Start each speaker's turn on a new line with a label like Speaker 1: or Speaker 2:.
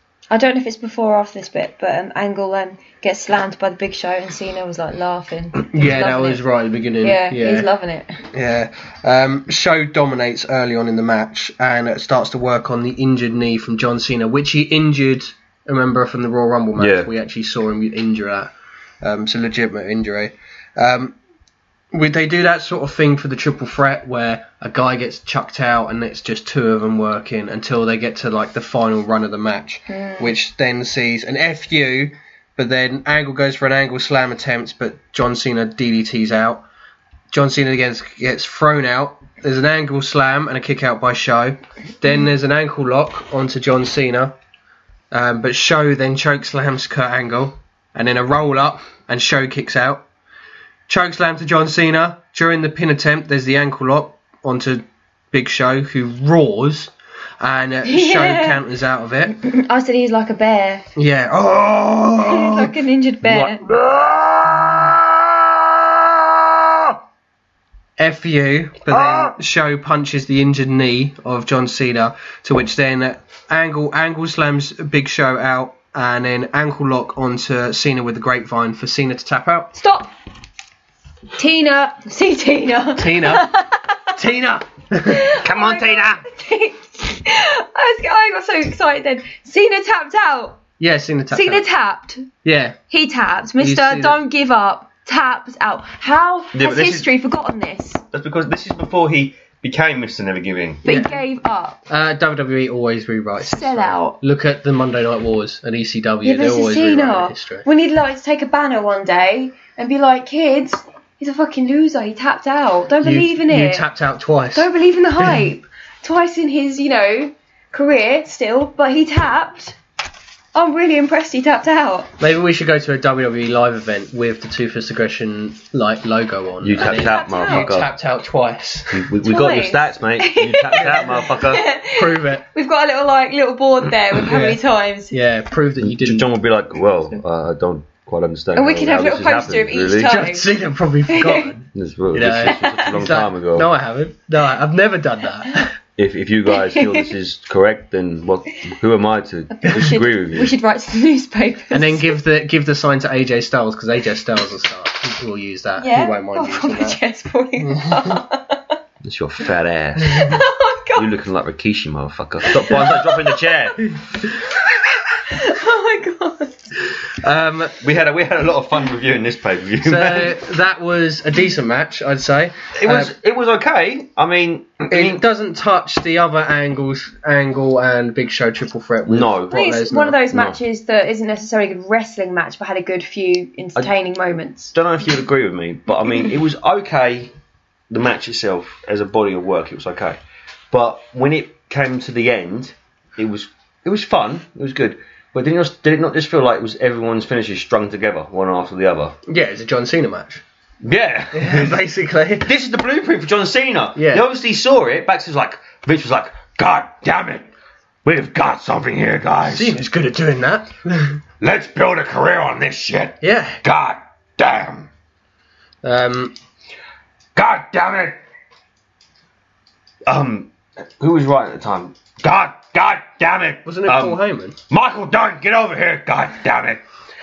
Speaker 1: I don't know if it's before or after this bit, but um, Angle um, gets slammed by the Big Show, and Cena was like laughing. He's
Speaker 2: Yeah, that
Speaker 1: loving
Speaker 2: was
Speaker 1: it.
Speaker 2: right at the beginning.
Speaker 1: Yeah, he's loving it.
Speaker 2: Yeah. Um, Show dominates early on in the match and uh, starts to work on the injured knee from John Cena, which he injured, remember, from the Royal Rumble match.
Speaker 3: Yeah.
Speaker 2: We actually saw him injure that. Um, it's a legitimate injury. Um, we, they do that sort of thing for the triple threat where a guy gets chucked out and it's just two of them working until they get to like the final run of the match, which then sees an FU, but then Angle goes for an angle slam attempt, but John Cena DDT's out. John Cena gets, gets thrown out. There's an angle slam and a kick out by Show. Then there's an ankle lock onto John Cena. Um, but Show then choke slams Kurt Angle. And then a roll up and Show kicks out. Choke slam to John Cena. During the pin attempt, there's the ankle lock onto Big Show, who roars. And uh,
Speaker 1: Yeah.
Speaker 2: Show counters out of it.
Speaker 1: I said he's like a bear.
Speaker 2: Yeah. Oh!
Speaker 1: He's like an injured bear.
Speaker 2: F you, but then Show punches the injured knee of John Cena, to which then Angle Angle slams Big Show out, and then ankle lock onto Cena with the grapevine for Cena to tap out.
Speaker 1: Stop. Tina, see Tina.
Speaker 2: Tina, Tina,
Speaker 1: Oh
Speaker 2: come on, Tina.
Speaker 1: I, was, I got so excited then. Cena tapped out.
Speaker 2: Yeah, Cena tapped.
Speaker 1: Cena
Speaker 2: out.
Speaker 1: tapped.
Speaker 2: yeah,
Speaker 1: He tapped.
Speaker 2: see
Speaker 1: Mister,
Speaker 2: that?
Speaker 1: don't give up. Tapped out. How has
Speaker 3: but this is-
Speaker 1: history forgotten this?
Speaker 3: That's because this is before he became Mr. Never Giving.
Speaker 1: But
Speaker 2: Yeah.
Speaker 1: he gave up.
Speaker 2: uh, WWE always rewrites.
Speaker 1: Sell out.
Speaker 2: Look at the Monday Night Wars and ECW.
Speaker 1: Yeah,
Speaker 2: they
Speaker 1: this is
Speaker 2: always rewrite
Speaker 1: Cena.
Speaker 2: history.
Speaker 1: We need like to take a banner one day and be like, kids, he's a fucking loser. He tapped out. Don't believe
Speaker 2: you,
Speaker 1: in
Speaker 2: you
Speaker 1: it.
Speaker 2: tapped out twice.
Speaker 1: Don't believe in the hype. Twice in his, you know, career still, but he tapped. I'm really impressed. He tapped out.
Speaker 2: Maybe we should go to a WWE live event with the Two Fist Aggression like logo on.
Speaker 3: You
Speaker 2: and
Speaker 3: tapped
Speaker 2: then-
Speaker 3: out,
Speaker 1: out.
Speaker 2: You
Speaker 3: motherfucker.
Speaker 2: tapped out twice.
Speaker 3: We, we- we got your
Speaker 1: Twice.
Speaker 3: stats, mate. You tapped out, motherfucker.
Speaker 2: prove it.
Speaker 1: We've got a little like little board there with how many
Speaker 2: Yeah.
Speaker 1: times.
Speaker 2: Yeah, prove that you didn't.
Speaker 3: John would be like, well, uh, I don't quite understand.
Speaker 1: And we
Speaker 3: how-
Speaker 1: could have
Speaker 3: how
Speaker 1: a little
Speaker 3: this has
Speaker 1: poster of
Speaker 3: happened,
Speaker 1: each
Speaker 3: really.
Speaker 1: time.
Speaker 2: John Cena probably forgotten.
Speaker 3: This, well,
Speaker 2: You
Speaker 3: this
Speaker 2: know,
Speaker 3: is such a long
Speaker 2: He's
Speaker 3: time
Speaker 2: like,
Speaker 3: ago.
Speaker 2: No, I haven't. No, I- I've never done that.
Speaker 3: if, if you guys feel this is correct, then what? Who am I to
Speaker 1: We should,
Speaker 3: disagree with you?
Speaker 1: we should write to the newspapers.
Speaker 2: and then give the give the sign to AJ Styles because AJ Styles will start. He will use that.
Speaker 1: yeah.
Speaker 2: He won't mind
Speaker 1: oh,
Speaker 2: using
Speaker 1: God, my
Speaker 2: that.
Speaker 1: chest falling apart.
Speaker 3: It's your fat ass.
Speaker 1: oh my
Speaker 3: You're
Speaker 1: god.
Speaker 3: looking like Rikishi, motherfucker. Stop, stop dropping the chair.
Speaker 1: Oh my god.
Speaker 2: Um,
Speaker 3: We had a, we had a lot of fun reviewing this pay per view.
Speaker 2: so that was a decent match, I'd say.
Speaker 3: it was
Speaker 2: Uh,
Speaker 3: it was okay. I mean, I mean,
Speaker 2: it doesn't touch the other angles, angle and Big Show triple threat. With
Speaker 3: No.
Speaker 2: Brock
Speaker 1: I think it's
Speaker 2: Lesnar.
Speaker 1: one of those
Speaker 3: No.
Speaker 1: matches that isn't necessarily a good wrestling match, but had a good few entertaining moments.
Speaker 3: don't know if you would agree with me, but I mean, it was okay. The match itself, as a body of work, it was okay. But when it came to the end, it was it was fun. It was good. But did it not, did it not just feel like it was everyone's finishes strung together, one after the other?
Speaker 2: Yeah, it's a John Cena match.
Speaker 3: Yeah.
Speaker 2: basically.
Speaker 3: this is the blueprint for John Cena.
Speaker 2: Yeah.
Speaker 3: He obviously saw it. Bax was like, Vince was like, God damn it. We've got something here, guys.
Speaker 2: Cena's good at doing that.
Speaker 3: Let's build a career on this shit.
Speaker 2: yeah.
Speaker 3: God damn.
Speaker 2: Um,
Speaker 3: God damn it. Um, who was right at the time? God, God damn it.
Speaker 2: wasn't it
Speaker 3: um,
Speaker 2: Paul Heyman?
Speaker 3: Michael Dunn, get over here, god damn it.